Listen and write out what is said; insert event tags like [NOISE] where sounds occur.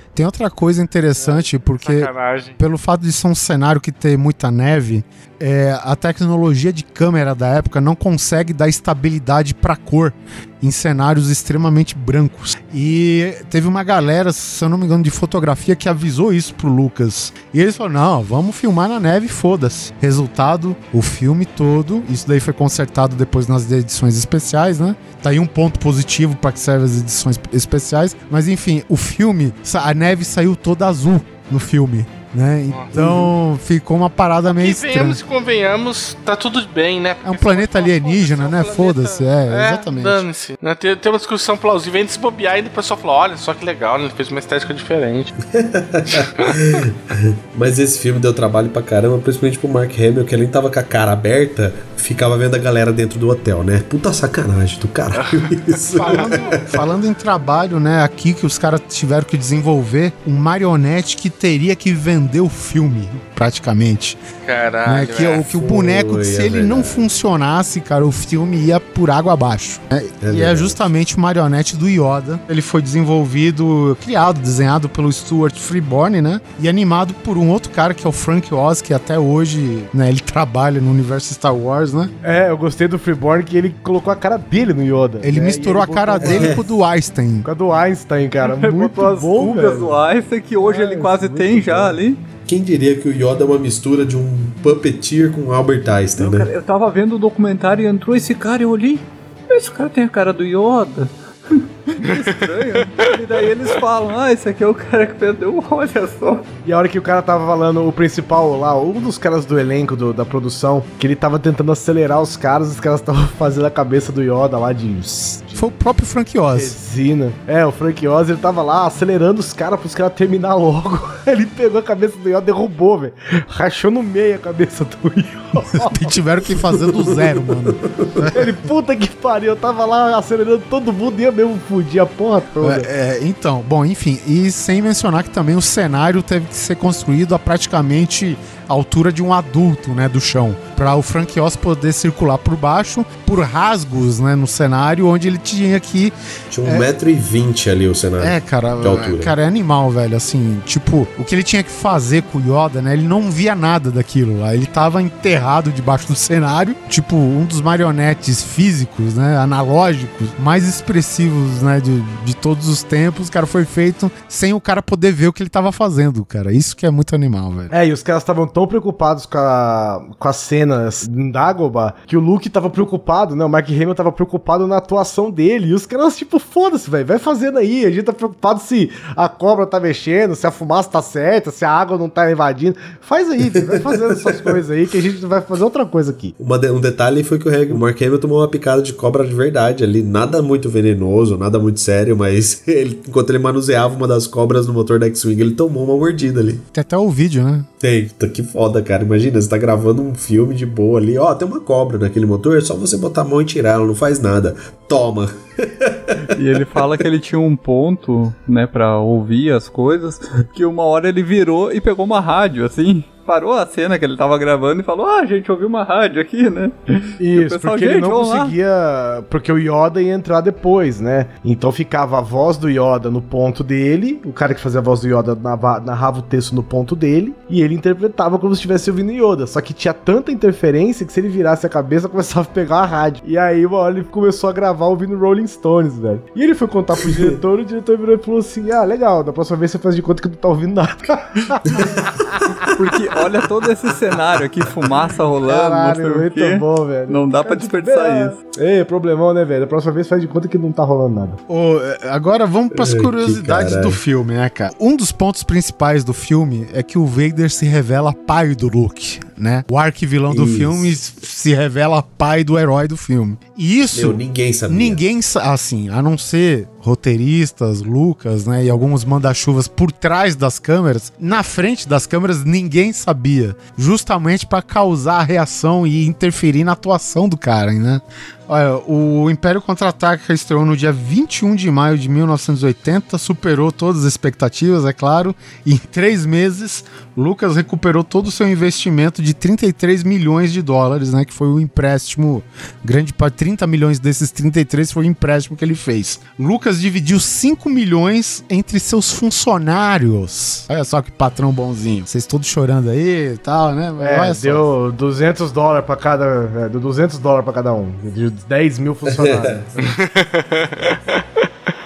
Tem outra coisa interessante, porque Sacanagem. pelo fato de ser um cenário que tem muita neve, é, a tecnologia de câmera da época não consegue dar estabilidade pra cor em cenários extremamente brancos. E teve uma galera, se eu não me engano, de fotografia que avisou isso pro Lucas. E eles falaram: não, vamos filmar na neve, foda-se. Resultado, o filme todo, isso daí foi consertado depois nas edições especiais, né? Tá aí um ponto positivo para que serve as edições especiais. Mas enfim, o filme, a neve saiu toda azul no filme. Né? Então ficou uma parada meio E estranha. venhamos e convenhamos, tá tudo bem, né? É um planeta alienígena, né? Foda-se, é, exatamente. Dane-se. Né? Tem, tem uma discussão plausível. Vem desbobear e o pessoal fala: olha só que legal, né? ele fez uma estética diferente. [LAUGHS] Mas esse filme deu trabalho pra caramba, principalmente pro Mark Hamill, que ele tava com a cara aberta, ficava vendo a galera dentro do hotel, né? Puta sacanagem do caralho [LAUGHS] isso. Falando, falando em trabalho, né? Aqui que os caras tiveram que desenvolver um marionete que teria que vender o filme, praticamente. Caralho. né? Que, é. o, que o boneco, foi, se é ele não verdade. funcionasse, cara, o filme ia por água abaixo. né? e é justamente o marionete do Yoda. Ele foi desenvolvido, criado, desenhado pelo Stuart Freeborn, né? E animado por um outro cara que é o Frank Oz, que até hoje, né, ele trabalha no universo Star Wars, né? É, eu gostei do Freeborn que ele colocou a cara dele no Yoda. Ele né? misturou E a cara botou- dele com o do Einstein. Com a do Einstein, cara. [LAUGHS] Muito Botou as bom, rugas velho. do Einstein que hoje É, ele quase tem já ali. Quem diria que o Yoda é uma mistura de um puppeteer com Albert Einstein, Cara, né? eu tava vendo o documentário e entrou esse cara e eu olhei. Esse cara tem a cara do Yoda. Que estranho. e daí eles falam, ah, esse aqui é o cara que perdeu, olha só. E a hora que o cara tava falando, o principal lá, um dos caras do elenco do- da produção, que ele tava tentando acelerar os caras, os caras estavam [LAUGHS] fazendo a cabeça do Yoda lá de, de Foi o próprio Frank Oz. resina. É, o Frank Oz, ele tava lá acelerando os caras pros caras terminar logo. [LAUGHS] Ele pegou a cabeça do Yoda, derrubou, velho. Rachou no meio a cabeça do [LAUGHS] Yoda. E tiveram que fazer do zero, mano. ele, puta que pariu, eu tava lá acelerando todo mundo e eu mesmo fudi a porra toda. É, é, então, bom, enfim, e sem mencionar que também o cenário teve que ser construído a praticamente a altura de um adulto, né, do chão, para o Frank Oz poder circular por baixo, por rasgos, né, no cenário, onde ele tinha que Tinha um metro e vinte ali o cenário. É, cara, De altura. cara, é animal, velho. Assim, tipo, o que ele tinha que fazer com o Yoda, né? Ele não via nada daquilo lá. Ele tava enterrado debaixo do cenário. Tipo, um dos marionetes físicos, né? Analógicos, mais expressivos, né? De, de todos os tempos. Cara, foi feito sem o cara poder ver o que ele tava fazendo, cara. Isso que é muito animal, velho. É, e os caras estavam tão preocupados com, a, com as cenas em Dagobah que o Luke tava preocupado, né? O Mark Hamill tava preocupado na atuação dele. E os caras, tipo, foda-se, velho, vai fazendo aí. A gente tá preocupado se a cobra tá mexendo, se a fumaça tá certa, se a água não tá invadindo. Faz aí, velho, vai fazendo essas [LAUGHS] coisas aí que a gente vai fazer outra coisa aqui. Uma de- um detalhe foi que o Mark Hamill tomou uma picada de cobra de verdade ali. Nada muito venenoso, nada muito sério, mas [LAUGHS] ele, enquanto ele manuseava uma das cobras no motor da X-Wing, ele tomou uma mordida ali. Tem até o vídeo, né? Tem, tá que foda, cara. Imagina, você tá gravando um filme de boa ali. Ó, tem uma cobra naquele motor, é só você botar a mão e tirar, ela não faz nada. Toma. E ele fala que ele tinha um ponto, né, pra ouvir as coisas, que uma hora ele virou e pegou uma rádio, assim. Parou a cena que ele tava gravando e falou: Ah, gente, ouviu uma rádio aqui, né? E Isso, pessoal, porque ele "Gente, não vamos lá." conseguia. Porque o Yoda ia entrar depois, né? Então ficava a voz do Yoda no ponto dele, o cara que fazia a voz do Yoda narrava o texto no ponto dele, e ele interpretava como se estivesse ouvindo Yoda. Só que tinha tanta interferência que se ele virasse a cabeça, [LAUGHS] começava a pegar a rádio. E aí, uma hora ele começou a gravar ouvindo Rolling Stones, velho. E ele foi contar pro diretor, e o diretor virou e falou assim: Ah, legal, da próxima vez você faz de conta que não tá ouvindo nada. [LAUGHS] Porque olha todo esse cenário aqui, fumaça rolando, não Caralho, o muito quê. bom, velho. Não dá pra desperdiçar isso. Ei, problemão, né, velho? Da próxima vez faz de conta que não tá rolando nada. É, agora vamos pras Ai, curiosidades do filme, né, cara? Um dos pontos principais do filme é que o Vader se revela pai do Luke, né? O arquivilão do Isso. filme se revela pai do herói do filme. E isso Meu, ninguém sabia. ninguém, assim, a não ser roteiristas, Lucas, né, e alguns manda-chuvas por trás das câmeras, na frente das câmeras ninguém sabia, justamente pra causar a reação e interferir na atuação do cara, né? Olha, o Império Contra-Ataca estreou no dia 21 de maio de 1980, superou todas as expectativas, é claro, e em três meses, Lucas recuperou todo o seu investimento de 33 milhões de dólares, né, que foi o empréstimo, grande parte, 30 milhões desses 33 foi o empréstimo que ele fez. Lucas dividiu 5 milhões entre seus funcionários. Olha só que patrão bonzinho. Vocês todos chorando aí e tal, né? É, olha só. deu 200 dólares pra cada. É, deu 200 dólares pra cada um. De 10 mil funcionários. [LAUGHS]